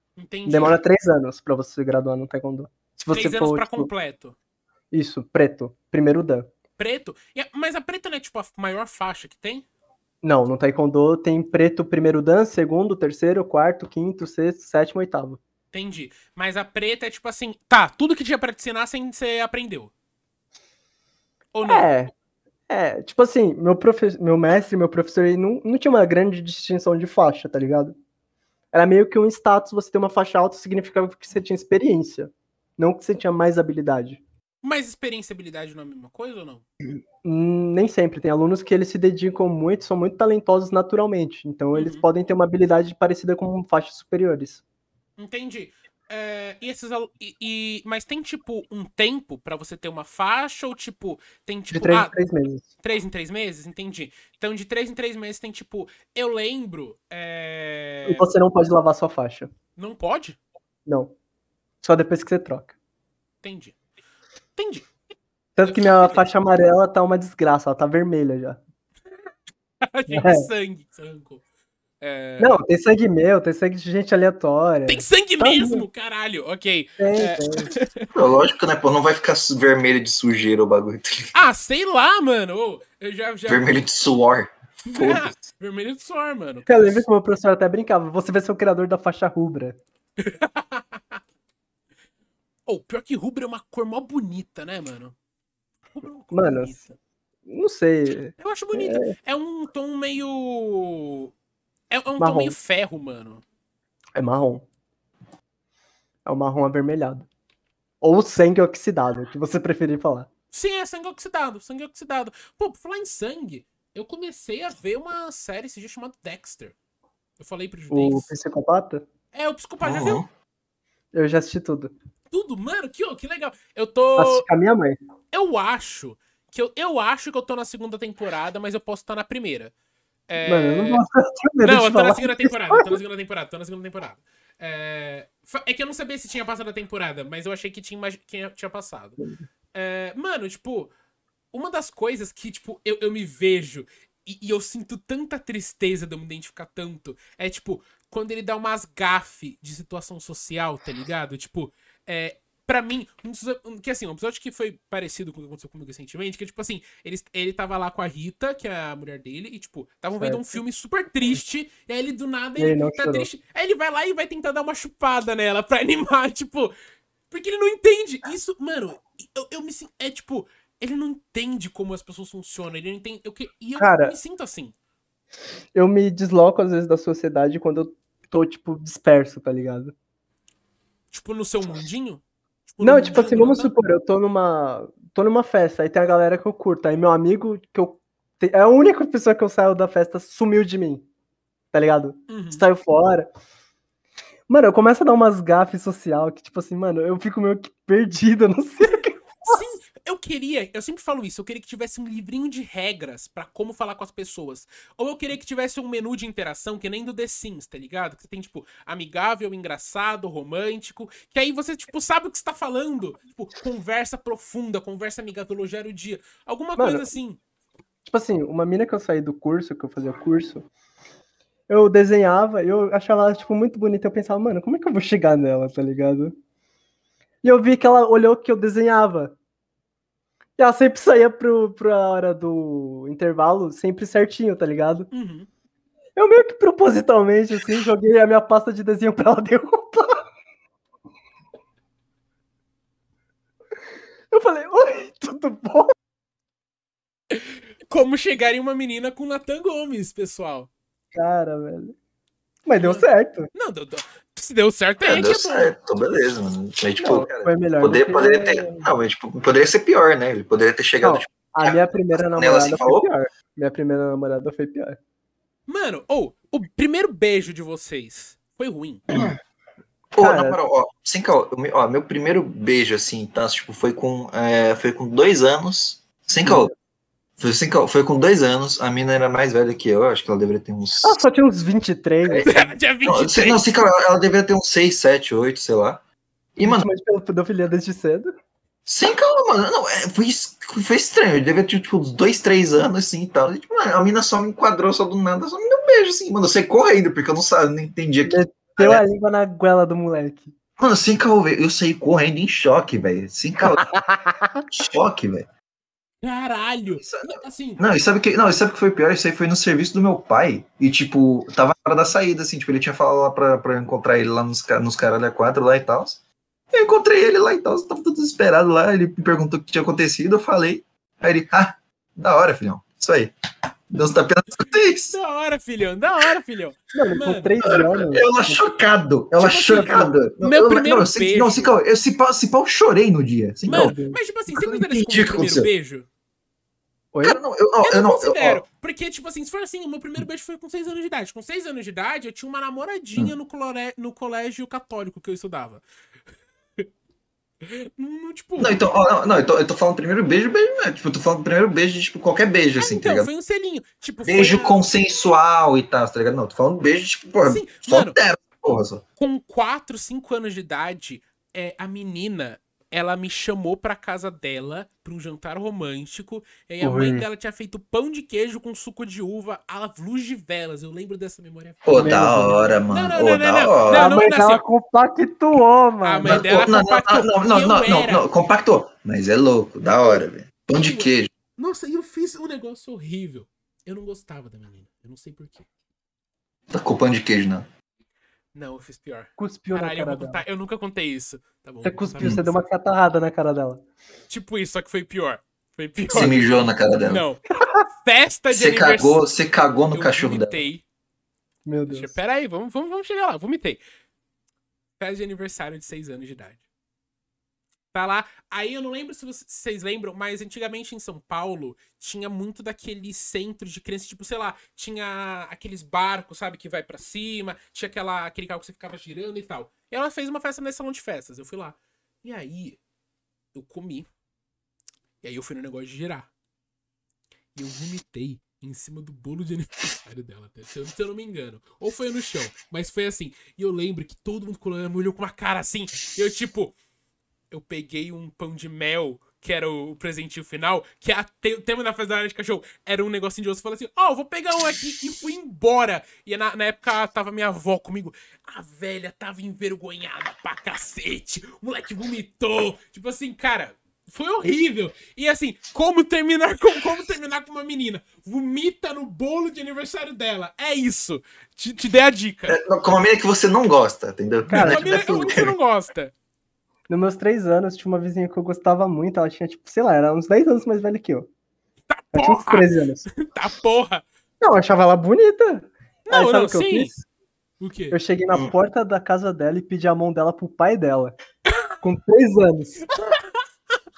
Entendi. Demora três anos pra você se graduar no Taekwondo. Se você Três anos for, pra tipo, completo. isso, preto, primeiro dan. Preto? E a- mas a preta não é, tipo, a maior faixa que tem? Não, no Taekwondo tem preto, primeiro dan, segundo, terceiro, quarto, quinto, sexto, sétimo, oitavo. Entendi. Mas a preta é, tipo assim. Tá, tudo que tinha pra te ensinar sem você aprendeu. Ou não? É, é, tipo assim, meu, profe... meu mestre, meu professor, ele não, não tinha uma grande distinção de faixa, tá ligado? Era meio que um status, você ter uma faixa alta significava que você tinha experiência, não que você tinha mais habilidade. Mas experiência e habilidade não é a mesma coisa ou não? Hum, Nem sempre. Tem alunos que eles se dedicam muito, são muito talentosos naturalmente. Então, eles Uhum. podem ter uma habilidade parecida com faixas superiores. Entendi. É, e esses alu- e, e- mas tem tipo um tempo pra você ter uma faixa ou tipo tem De tipo três ah, em três meses. três em três meses, entendi. Então de três em três meses tem tipo eu lembro é, E você não pode lavar sua faixa. não pode, Não. Só depois que você troca. entendi, entendi. Tanto que minha faixa amarela tá uma desgraça, ela tá vermelha já. Gente, É. sangue, sangue. É, Não, tem sangue meu, tem sangue de gente aleatória. Tem sangue Tá mesmo, caralho. Ok. Tem, é. tem. Não, Lógico, né, pô, não vai ficar su- vermelho de sujeira o bagulho, tá ligado? Ah, sei lá, mano. Ô, Eu já já vermelho de suor. Foda-se. vermelho do suor, mano. Eu lembro que o meu professor até brincava, você vai ser o criador da faixa rubra. Ou pior que rubro é uma cor mó bonita, né, mano? Rubro é uma cor Mano, bonita. Não sei. Eu acho bonita. É, um tom meio. É, é um tom Marrom. meio ferro, mano. É marrom. É um marrom avermelhado. Ou sangue oxidado, o que você preferir falar. Sim, é sangue oxidado, sangue oxidado. Pô, por falar em sangue, eu comecei a ver uma série esse dia chamada Dexter. Eu falei pro O Judez. psicopata? É, o psicopata já viu Uhum. Eu já assisti tudo. tudo, mano. Que, ô, que legal. Eu tô. Assisti com a minha mãe. Eu acho. Que eu, eu acho que eu tô na segunda temporada, mas eu posso estar na primeira. É... Mano, eu não gosto eu tenho medo Não, de eu tô na falar. segunda temporada, eu tô na segunda temporada, tô na segunda temporada. É, fa- é que eu não sabia se tinha passado a temporada, mas eu achei que tinha, imag- que tinha passado. É, Mano, tipo, uma das coisas que, tipo, eu, eu me vejo e, e eu sinto tanta tristeza de eu me identificar tanto é, tipo, quando ele dá umas gafe de situação social, tá ligado? Tipo, é. Pra mim, um dos- um- que assim, um episódio que foi parecido com o que aconteceu comigo recentemente, que tipo assim, ele, ele tava lá com a Rita, que é a mulher dele, e tipo, estavam vendo um Certo. filme super triste, e aí ele do nada E ele ele não tá chorou. triste. Aí ele vai lá e vai tentar dar uma chupada nela pra animar, tipo. Porque ele não entende. Isso, mano, eu, eu me sinto. É tipo, ele não entende como as pessoas funcionam. Ele não entende. Eu, que- e eu Cara. me sinto assim. Eu me desloco às vezes da sociedade quando eu tô, tipo, disperso, tá ligado? Tipo, no seu mundinho? no Não, mundinho né? tipo assim, do vamos Natal? supor, eu tô numa. tô numa festa, aí tem a galera que eu curto, aí meu amigo que eu Tem- É a única pessoa que eu saio da festa sumiu de mim. Tá ligado? Uhum. saiu fora. Mano, eu começo a dar umas gafes social que, tipo assim, mano, eu fico meio que perdido, eu não sei o que. Sim, eu queria, eu sempre falo isso, eu queria que tivesse um livrinho de regras pra como falar com as pessoas. Ou eu queria que tivesse um menu de interação que nem do The Sims, tá ligado? Que você tem, tipo, amigável, engraçado, romântico, que aí você, tipo, sabe o que você tá falando. Tipo, conversa profunda, conversa amigável, elogiar o dia. Alguma Mano, coisa assim. Tipo assim, uma mina que eu saí do curso, que eu fazia curso, eu desenhava e eu achava ela, tipo, muito bonita. Eu pensava, mano, como é que eu vou chegar nela, tá ligado? E eu vi que ela olhou o que eu desenhava. E ela sempre saía pro, pra hora do intervalo, sempre certinho, tá ligado? Uhum. Eu meio que propositalmente, assim, joguei a minha pasta de desenho pra ela derrubar. Eu falei, oi, tudo bom? Como chegar em uma menina com Natan Gomes, pessoal. Cara, velho. Mas deu certo. Não, deu, deu- se deu certo, é, É, que deu é bom. certo, então beleza, mano. Mas, tipo, Não, cara, foi melhor. do poderia, que- poderia ter. Não, mas, tipo, poderia ser pior, né? Ele poderia ter chegado, Não. tipo, A minha primeira Nela namorada se foi falou? pior. Minha primeira namorada foi pior. Mano, ou, o primeiro beijo de vocês foi ruim. pô, cara. na moral, ó, sem caô, eu me- ó, meu primeiro beijo, assim, tá, tipo, foi com, é, foi com dois anos, sem Hum. caô. Foi, sem caô, foi com dois anos, a mina era mais velha que eu, acho que ela deveria ter uns. Ela Ah, só tinha uns 23. É. assim, Dia 23. Não, sei- não, sei que ela, ela deveria ter uns 6, 7, 8, sei lá. E, mano, Vítima de pedofilia desde cedo. sem calma, mano. Não, é, foi, es- foi estranho. Eu devia ter, tipo, uns 2, 3 anos, assim, e tal. E, tipo, mano, a mina só me enquadrou, só do nada, só me deu um beijo, assim. Mano, eu saí correndo, porque eu não sabia, não entendia que... Deu é. a língua na goela do moleque. Mano, sem calma, velho. Eu saí correndo em choque, velho. Sem calma. choque, velho. Caralho! Isso- Não, Assim, Não, e sabe o que, não, e sabe o que foi pior? Isso aí foi no serviço do meu pai. E, tipo, tava na hora da saída, assim, tipo, ele tinha falado lá pra, pra eu encontrar ele lá nos, ca- nos caras da 4 lá e tal. Eu encontrei ele lá e tal, tava todo desesperado lá. Ele me perguntou o que tinha acontecido, eu falei. Aí ele, ah, da hora, filhão. Isso aí. Deus tá apenas com isso. da hora, filhão, da hora, filhão. Mano, Mano, com 3 anos. Ela chocado, ela Tipo assim, chocada. meu Eu- eu- primeiro não, se- beijo. Não, se calma, eu se pau, se pau, eu chorei no dia. Se Mano, calma. mas tipo assim, Eu você não considera isso como entendi o o que primeiro aconteceu. beijo? Oi? Cara, não, eu, não, Eu não eu não, eu- ó, considero. Porque, tipo assim, se for assim, o meu primeiro beijo foi com 6 anos de idade. Com 6 anos de idade, eu tinha uma namoradinha Hum. no, colore- no colégio católico que eu estudava. Não, não, tipo. Não, então, ó, não, não, eu tô, eu tô falando primeiro beijo, beijo, né? tipo, eu tô falando primeiro beijo de, tipo, qualquer beijo, Ah, assim, tá então, ligado? foi um selinho. Tipo, foi Beijo a- consensual e tal, tá ligado? Não, tô falando beijo, tipo, porra, Sim, só mano. dela, porra, só. com 4, 5 anos de idade, é, a menina, ela me chamou pra casa dela, pra um jantar romântico, e aí a Oi. mãe dela tinha feito pão de queijo com suco de uva à luz de velas. Eu lembro dessa memória. Pô, Meu da Deus. hora, mano. não, Ô, não, da não, hora. a não, mãe não, dela assim, compactuou, mano. mãe dela Ô, não, não, compactou, não, não, eu não, não, era. não, não, compactou. Mas é louco, da hora, velho. Pão de queijo. Nossa, e eu fiz um negócio horrível. Eu não gostava da menina. Eu não sei porquê. Tá com pão de queijo, não. Não, eu fiz pior. Cuspiu na Caralho, eu, cara vou dela. contar- eu nunca contei isso. Tá bom. Você vou contar cuspiu, você pra deu uma catarrada na cara dela. Tipo isso, só que foi pior. Foi pior. Você mijou na cara dela. Não. Festa de Você aniversário. cagou, você cagou no eu cachorro dela. vomitei. Meu Deixa, Deus. pera aí, vamos, vamos, vamos chegar lá. Vomitei. Festa de aniversário de 6 anos de idade. Tá lá. Aí eu não lembro se vocês, se vocês lembram, mas antigamente em São Paulo tinha muito daquele centro de criança, tipo, sei lá, tinha aqueles barcos, sabe, que vai pra cima, tinha aquela, aquele carro que você ficava girando e tal. E ela fez uma festa nesse salão de festas. Eu fui lá. E aí, eu comi. E aí eu fui no negócio de girar. E eu vomitei em cima do bolo de aniversário dela, até, se eu, se eu não me engano. Ou foi no chão, mas foi assim. E eu lembro que todo mundo colando me olhou com uma cara assim. E eu, tipo, eu peguei um pão de mel, que era o presentinho final, que é a te- o tema da festa da área de cachorro era um negocinho de osso. Eu falei assim, ó, vou pegar um aqui e fui embora. E na, na época tava minha avó comigo. A velha tava envergonhada pra cacete. O moleque vomitou. Tipo assim, cara, foi horrível. E assim, como terminar com, como terminar com uma menina? Vomita no bolo de aniversário dela. É isso. Te, te dei a dica. É, não, Com uma menina que você não gosta, entendeu? Cara, Não é Uma tipo menina que assim, você não gosta. Nos meus três anos, tinha uma vizinha que eu gostava muito. Ela tinha, tipo, sei lá, era uns 10 anos mais velha que eu. Tá é tipo Ela tinha uns porra! 13 anos. Tá porra! Não, eu achava ela bonita. Não, Aí, sabe não, o que eu sim. fiz? O quê? Eu cheguei na Hum. porta da casa dela e pedi a mão dela pro pai dela. Com três anos.